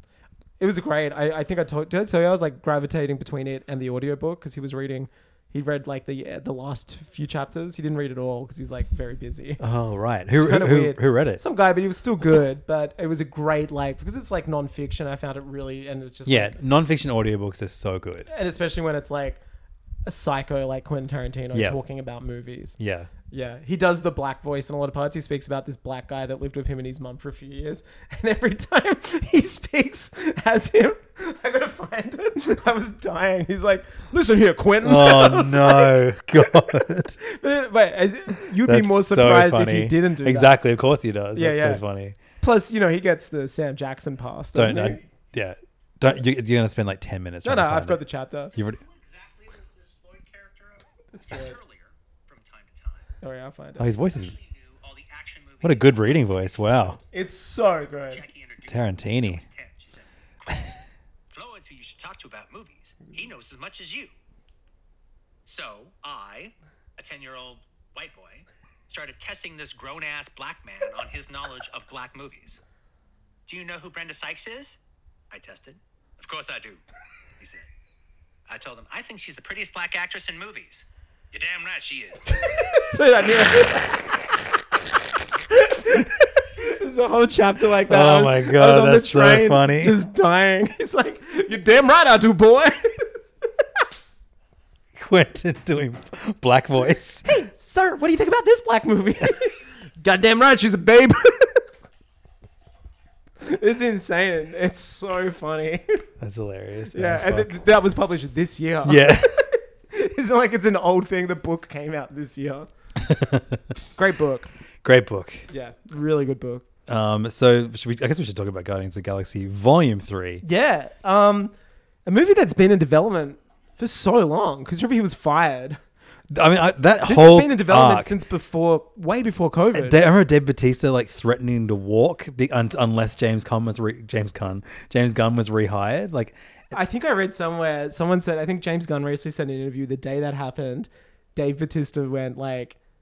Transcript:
It was great. I, I think I told did I tell you I was like gravitating between it and the audiobook because he was reading. He read like the uh, the last few chapters. He didn't read it all because he's like very busy. Oh right, It's who who, kinda who, weird. who read it? Some guy, but he was still good. But it was a great like because it's like nonfiction. I found it really and it's just yeah, like- nonfiction audiobooks are so good. and especially when it's like a psycho like Quentin Tarantino Yeah. talking about movies. Yeah. Yeah, he does the black voice in a lot of parts. He speaks about this black guy that lived with him and his mum for a few years, and every time he speaks as him, I gotta find it. I was dying. He's like, "Listen here, Quentin." I Oh was like- no, God! but, it- but as, you'd be That's more so surprised if funny. he didn't do that. exactly. Of course he does. Yeah, That's yeah. so funny. Plus, you know, he gets the Sam Jackson pass. Doesn't Don't he? I, yeah. Don't you, you're gonna spend like ten minutes? No, trying to no, I've find got it. the chapter. You've already, It's weird. Don't worry, I'll find it. oh, his voice is. What a good reading voice! Wow, It's so good. Tarantini. Flo is who you should talk to about movies. He knows as much as you. So I, a 10 year old white boy, started testing this grown ass black man on his knowledge of black movies. Do you know who Brenda Sykes is? I tested. Of course I do, he said. I told him, I think she's the prettiest black actress in movies. You're damn right she is. Dude, I knew it. There's a whole chapter like that. Oh I was- my I was God, on the that's so train funny. Just dying. He's like, "You're damn right, I do, boy." Quentin doing black voice. Sir, what do you think about this black movie? Goddamn right, she's a babe. it's insane. It's so funny. That's hilarious. man. Yeah, and Fuck. th- that was published this year. yeah. it's not like it's an old thing. The book came out this year. Great book. Great book. Yeah, really good book. Um, so should we, I guess we should talk about Guardians of the Galaxy Volume Three. Yeah. Um, a movie that's been in development for so long because remember he was fired. I mean, I, that This whole has been in development arc- since before, way before COVID. Da- I remember Dave Batista like threatening to walk be, un, unless James Gunn was re, James Gunn James Gunn was rehired. Like, I think I read somewhere someone said I think James Gunn recently said in an interview the day that happened, Dave Batista went like.